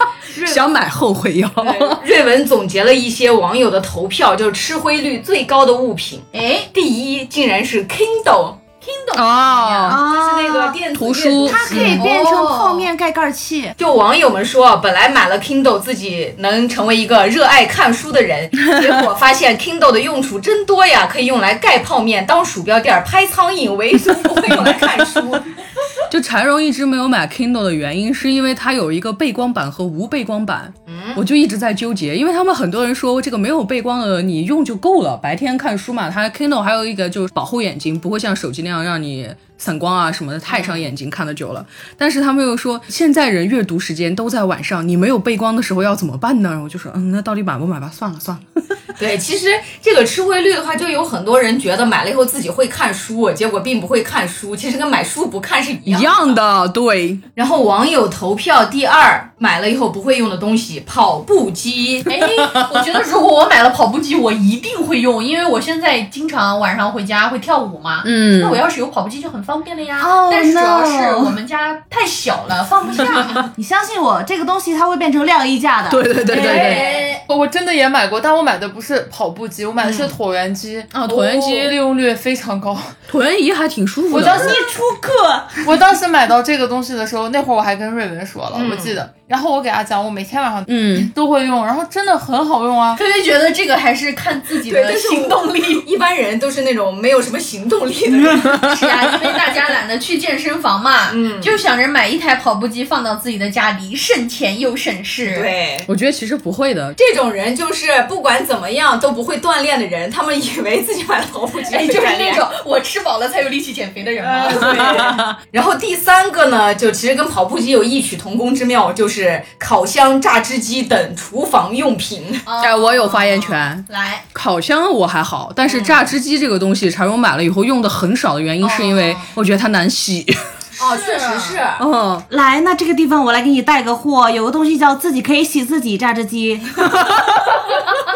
想买后悔药。 瑞文总结了一些网友的投票，就是吃灰率最高的物品。哎，第一竟然是 Kindle，哦，就是那个电子图书它可以变成泡面盖盖器。就网友们说，本来买了 Kindle 自己能成为一个热爱看书 的人，结果发现 Kindle 的用处真多呀，可以用来盖泡面、当鼠标垫、拍苍蝇，唯独不会用来看 书。就柴荣一直没有买 Kindle 的原因，是因为它有一个背光版和无背光版，我就一直在纠结，因为他们很多人说这个没有背光的你用就够了，白天看书嘛。它 Kindle 还有一个就是保护眼睛，不会像手机那样让你散光啊什么的太伤眼睛，看得久了。但是他们又说现在人阅读时间都在晚上，你没有背光的时候要怎么办呢？我就说，嗯，那到底买不买吧？算了算了。对，其实这个吃灰率的话，就有很多人觉得买了以后自己会看书，结果并不会看书，其实跟买书不看是一一样的。样的，对，然后网友投票第二，买了以后不会用的东西，跑步机。哎，我觉得如果我买了跑步机，我一定会用，因为我现在经常晚上回家会跳舞嘛。嗯那我要是有跑步机就很方便了呀。 Oh, 但是主要 no 是我们家太小了，放不下。 你相信我，这个东西它会变成晾衣架的。对对对对对，哎，哦我真的也买过，但我买的不是跑步机，我买的是椭圆机。啊椭圆机嗯哦利用率非常 高。椭圆仪还挺舒服我的。当时出课，我当时买到这个东西的时候，那会儿我还跟瑞文说了，我记得。然后我给他讲，我每天晚上嗯，都会用，然后真的很好用啊。菲菲觉得这个还是看自己的行动力。力，一般人都是那种没有什么行动力的 人。是啊，因为大家懒得去健身房嘛，嗯，就想着买一台跑步机放到自己的家里，省钱又省事。，对，我觉得其实不会的，这种人就是不管怎么样都不会锻炼的人，他们以为自己买了跑步机哎，会就是锻那炼种我吃饱了才有力气减肥的人嘛。哎然后第三个呢，就其实跟跑步机有异曲同工之妙，就是烤箱、榨汁机等厨房用品。哎，我有发言权。来，烤箱我还好，但哦是榨汁机这个东西，柴荣买了以后用的很少的原因，是因为我觉得它难洗。是哦，确实是。嗯，哦来，那这个地方我来给你带个货，有个东西叫自己可以洗自己榨汁机。